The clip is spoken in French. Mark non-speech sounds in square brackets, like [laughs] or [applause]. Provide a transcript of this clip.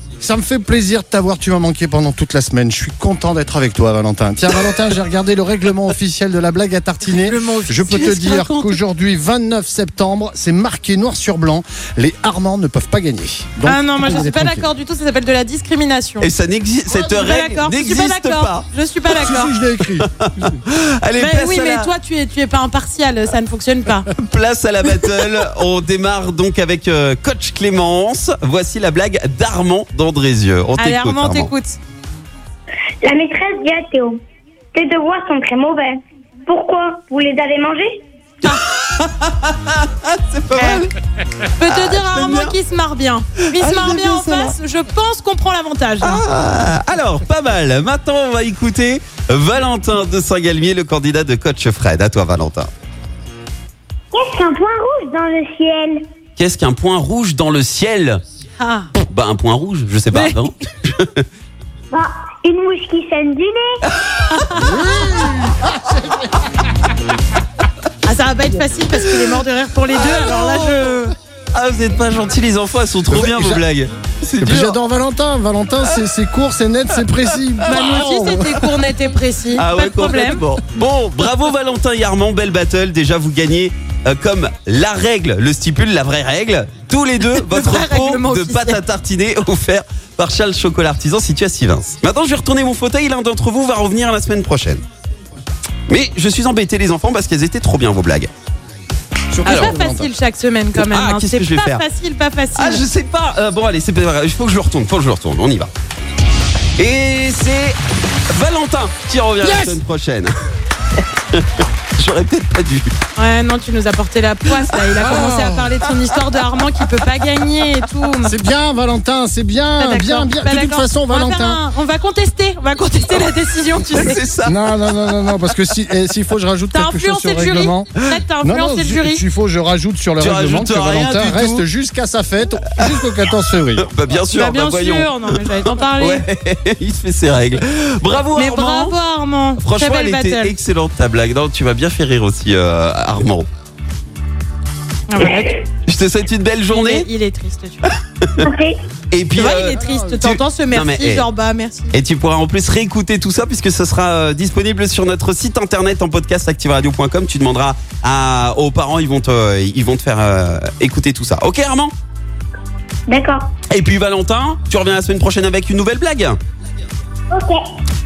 Ça me fait plaisir de t'avoir, tu m'as manqué pendant toute la semaine. Je suis content d'être avec toi, Valentin. Tiens, Valentin, j'ai regardé le règlement officiel de la blague à tartiner. Je peux te Qu'est-ce qu'il dire raconte qu'aujourd'hui, 29 septembre, c'est marqué noir sur blanc. Les Armands ne peuvent pas gagner. Donc, Ah non, moi je vous suis êtes pas tranquille. d'accord du tout, ça s'appelle de la discrimination. Et ça n'existe, cette Oh, Je suis pas règle d'accord, je suis pas n'existe d'accord, pas. Je suis pas d'accord. Si, si, je l'ai [laughs] écrit. Allez, Mais place, oui, à mais la, toi, tu es, tu es pas impartial, ça ne fonctionne pas. place à la battle. [laughs] On démarre donc avec euh, Coach Clémence. Voici la blague d'Armand d'Andrézieux. On Allez, t'écoute, Armand, Armand. t'écoutes. La maîtresse dit à Théo Tes devoirs sont très mauvais. Pourquoi Vous les avez mangés C'est pas mal. Je peux te dire à Ah, j'aime Armand bien. qui se marre bien. Il Ah, se marre j'aime bien bien en celle-là. face, je pense qu'on prend l'avantage. là. Ah, alors, pas mal. Maintenant, on va écouter Valentin de Saint-Galmier, le candidat de Coach Fred. À toi, Valentin. Qu'est-ce qu'un point rouge dans le ciel Qu'est-ce qu'un point rouge dans le ciel Ah. Bah, un point rouge, je sais pas. Mais- non Bah, une mouche qui saigne du [laughs] nez. Ah, ça va pas être facile parce qu'il est mort de rire pour les deux, [laughs] alors là, je. ah, vous êtes pas gentils, les enfants. Elles sont trop Mais bien, vos j'a- blagues. C'est Et puis, dur. J'adore Valentin. Valentin, c'est- c'est court, c'est net, c'est précis. Bah, nous Wow. aussi, c'était court, net et précis. Ah pas ouais, de problème. complètement. Bon, bravo Valentin et Armand, belle battle. Déjà, vous gagnez euh, comme la règle le stipule, la vraie règle. Tous les [laughs] deux, votre vrai règlement pot de officiel. pâte à tartiner [laughs] offert par Charles Chocolat Artisan situé à Sivins. Maintenant, je vais retourner mon fauteuil. L'un d'entre vous va revenir la semaine prochaine. Mais je suis embêté, les enfants, parce qu'elles étaient trop bien, vos blagues. Surtout C'est sur pas Valentin. facile chaque semaine quand même. Ah, hein. qu'est-ce C'est que je vais pas faire facile, pas facile. Ah, je sais pas. Euh, bon, allez, c'est pas grave. Il faut que je le retourne. Faut que je le retourne. On y va. Et c'est Valentin qui revient la Yes semaine prochaine. [laughs] J'aurais peut-être pas dû. Ouais, non, tu nous as porté la poisse là. Il a Oh. commencé à parler de son histoire de Armand qui peut pas gagner et tout. C'est bien, Valentin, c'est Pas bien, d'accord, bien, bien. pas De toute d'accord. façon, on va faire Valentin. Ah. un- on va contester, on va contester la décision, tu [laughs] sais. C'est ça. Non, non, non, non, non, parce que si- eh, s'il faut que je rajoute T'as quelque chose influencé sur le jury. règlement. Fred, t'as Non, non, influencé le si- jury. s'il faut, je rajoute sur le Tu règlement que rajoutes rien Valentin du tout. reste jusqu'à sa fête, jusqu'au 14 février. Bah, bien sûr, bah, bien bah, voyons. sûr, non, mais j'allais t'en parler. Ouais, [laughs] il se fait ses règles. Bravo Mais Armand. bravo Armand. Franchement, Très elle belle était battle. excellente ta blague. Non, tu vas bien faire rire aussi euh, Armand. Ah ouais, Je te souhaite une belle il, est, journée il est triste, tu vois. Ok. et puis Tu vois, il euh, est triste. T'entends ce merci, mais, eh. genre bah merci. et tu pourras en plus réécouter tout ça puisque ce sera euh, disponible sur notre site internet en podcast activeradio.com. Tu demanderas à, aux parents, ils vont te ils vont te faire euh, écouter tout ça. OK Armand D'accord. Et puis Valentin, tu reviens la semaine prochaine avec une nouvelle blague. Ok.